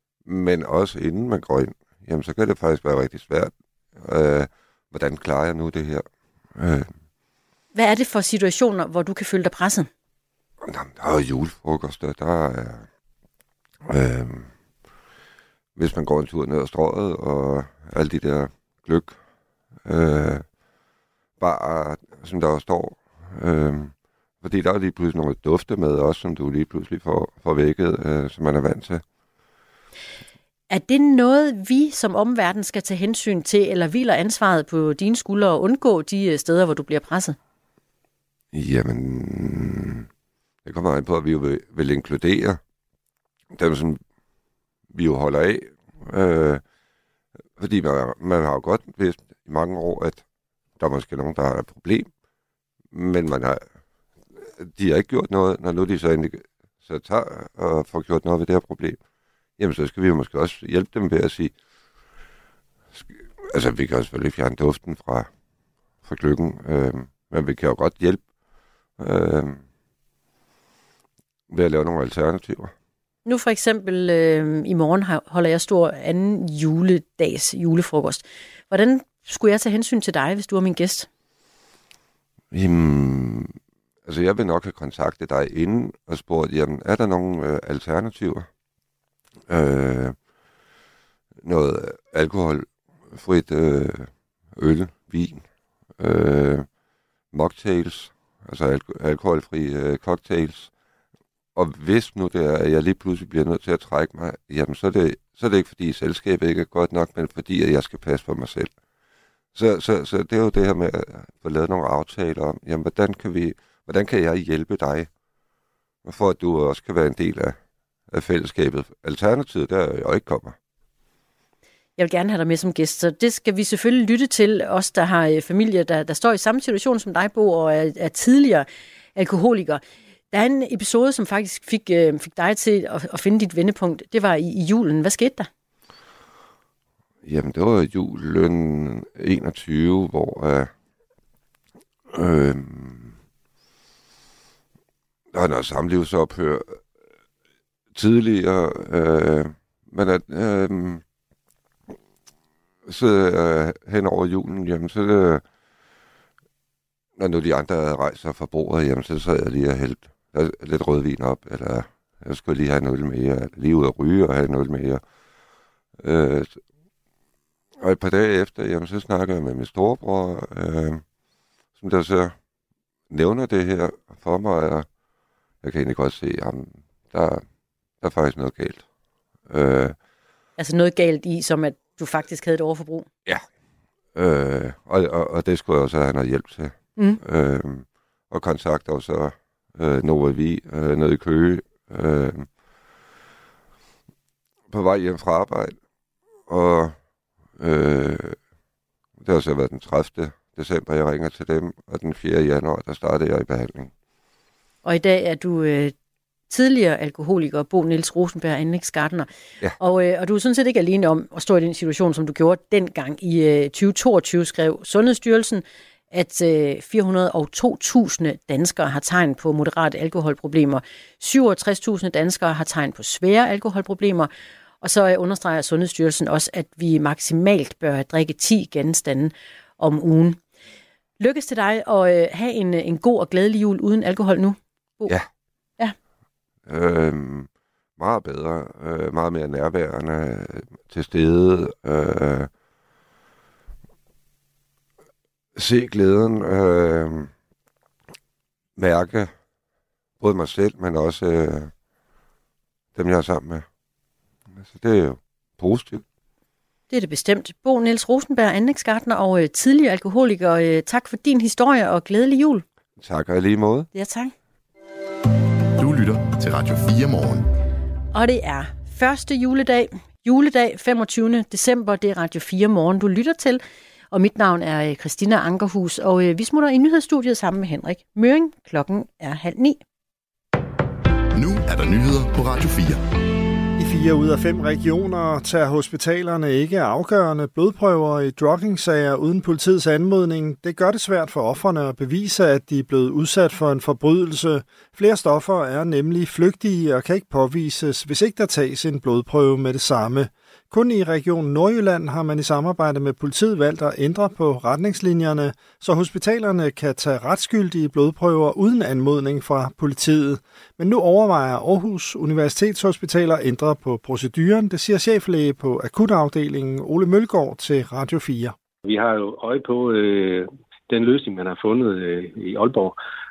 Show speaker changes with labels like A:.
A: men også inden man går ind, jamen så kan det faktisk være rigtig svært. Øh, hvordan klarer jeg nu det her? Øh,
B: Hvad er det for situationer, hvor du kan føle dig presset?
A: Jamen, der er jo julefrokoster, der er... Øh, hvis man går en tur ned ad strøget, og alle de der gløk, øh, bare, som der også står. Øh, fordi der er lige pludselig nogle dufte med også, som du lige pludselig får, får vækket, øh, som man er vant til.
B: Er det noget, vi som omverden skal tage hensyn til, eller hviler ansvaret på dine skuldre og undgå de øh, steder, hvor du bliver presset?
A: Jamen, det kommer an på, at vi jo vil, vil inkludere dem, som vi jo holder af. Øh, fordi man, man har jo godt vidst i mange år, at der er måske nogen, der har et problem, men man har, de har ikke gjort noget, når nu de så endelig så tager og får gjort noget ved det her problem. Jamen, så skal vi jo måske også hjælpe dem ved at sige, altså vi kan jo selvfølgelig fjerne duften fra, fra gløggen, øh, men vi kan jo godt hjælpe øh, ved at lave nogle alternativer.
B: Nu for eksempel øh, i morgen holder jeg stor anden juledags julefrokost. Hvordan skulle jeg tage hensyn til dig, hvis du er min gæst?
A: Jamen, altså jeg vil nok have kontaktet dig inden og spurgt, jamen, er der nogle øh, alternativer? Øh, noget alkoholfrit øh, øl, vin, øh, mocktails, altså alko- alkoholfri øh, cocktails. Og hvis nu det er, at jeg lige pludselig bliver nødt til at trække mig, jamen så er det, så er det ikke fordi selskabet ikke er godt nok, men fordi at jeg skal passe på mig selv. Så, så, så det er jo det her med at få lavet nogle aftaler om, jamen hvordan kan, vi, hvordan kan jeg hjælpe dig, for at du også kan være en del af, af fællesskabet. Alternativet der er, jeg ikke kommer.
B: Jeg vil gerne have dig med som gæst, så det skal vi selvfølgelig lytte til. Os, der har øh, familie, der, der står i samme situation som dig, Bo, og er, er tidligere alkoholiker. Der er en episode, som faktisk fik, øh, fik dig til at, at finde dit vendepunkt. Det var i, i julen. Hvad skete der?
A: Jamen, det var julen 21, hvor øh, øh, der er noget samlivsophør tidligere, øh, men at øh, så øh, hen over julen, jamen så øh, når nu de andre havde rejst sig fra bordet, jamen så sad jeg lige og hældte lidt rødvin op, eller jeg skulle lige have en øl mere, lige ud at ryge og have en øl mere. Øh, og et par dage efter, jamen, så snakker jeg med min storebror, øh, som der så nævner det her for mig, og jeg kan egentlig godt se, at der, der er faktisk noget galt. Øh,
B: Altså noget galt i, som at du faktisk havde et overforbrug.
A: øh, og, og, og det skulle jeg også have noget hjælp til.
B: Mm.
A: Øh, og kontakter så øh, Nova Vi øh, nede i Køge øh, på vej hjem fra arbejde. Og øh, det har så været den 30. december, jeg ringer til dem, og den 4. januar, der startede jeg i behandling.
B: Og i dag er du øh, tidligere alkoholiker, Bo Niels Rosenberg, anlægsgartner.
A: Ja.
B: Og, øh, og du er sådan set ikke alene om at stå i den situation, som du gjorde dengang i øh, 2022, skrev Sundhedsstyrelsen, at øh, 402.000 danskere har tegn på moderate alkoholproblemer. 67.000 danskere har tegn på svære alkoholproblemer. Og så øh, understreger Sundhedsstyrelsen også, at vi maksimalt bør drikke 10 genstande om ugen. Lykkes til dig at øh, have en, en god og glædelig jul uden alkohol nu? Bo?
A: Ja.
B: Ja.
A: Øh, meget bedre, øh, meget mere nærværende, øh, til stede. Øh, se glæden, øh, mærke både mig selv, men også øh, dem, jeg er sammen med. Så det er jo positivt.
B: Det er det bestemt. Bo Niels Rosenberg, anlægsgartner og øh, tidligere alkoholiker. Øh, tak for din historie og glædelig jul.
A: Tak og i lige måde.
B: Ja, tak.
C: Du lytter til Radio 4 morgen.
B: Og det er første juledag. Juledag 25. december. Det er Radio 4 morgen, du lytter til. Og mit navn er øh, Christina Ankerhus, og øh, vi smutter i nyhedsstudiet sammen med Henrik Møring. Klokken er halv ni.
C: Nu er der nyheder på Radio 4.
D: I fire ud af fem regioner tager hospitalerne ikke afgørende blodprøver i druggingsager uden politiets anmodning. Det gør det svært for offerne at bevise, at de er blevet udsat for en forbrydelse. Flere stoffer er nemlig flygtige og kan ikke påvises, hvis ikke der tages en blodprøve med det samme. Kun i Region Nordjylland har man i samarbejde med politiet valgt at ændre på retningslinjerne, så hospitalerne kan tage retsskyldige blodprøver uden anmodning fra politiet. Men nu overvejer Aarhus Universitetshospital at ændre på proceduren, det siger cheflæge på akutafdelingen Ole Mølgaard til Radio 4.
E: Vi har jo øje på øh, den løsning, man har fundet øh, i Aalborg.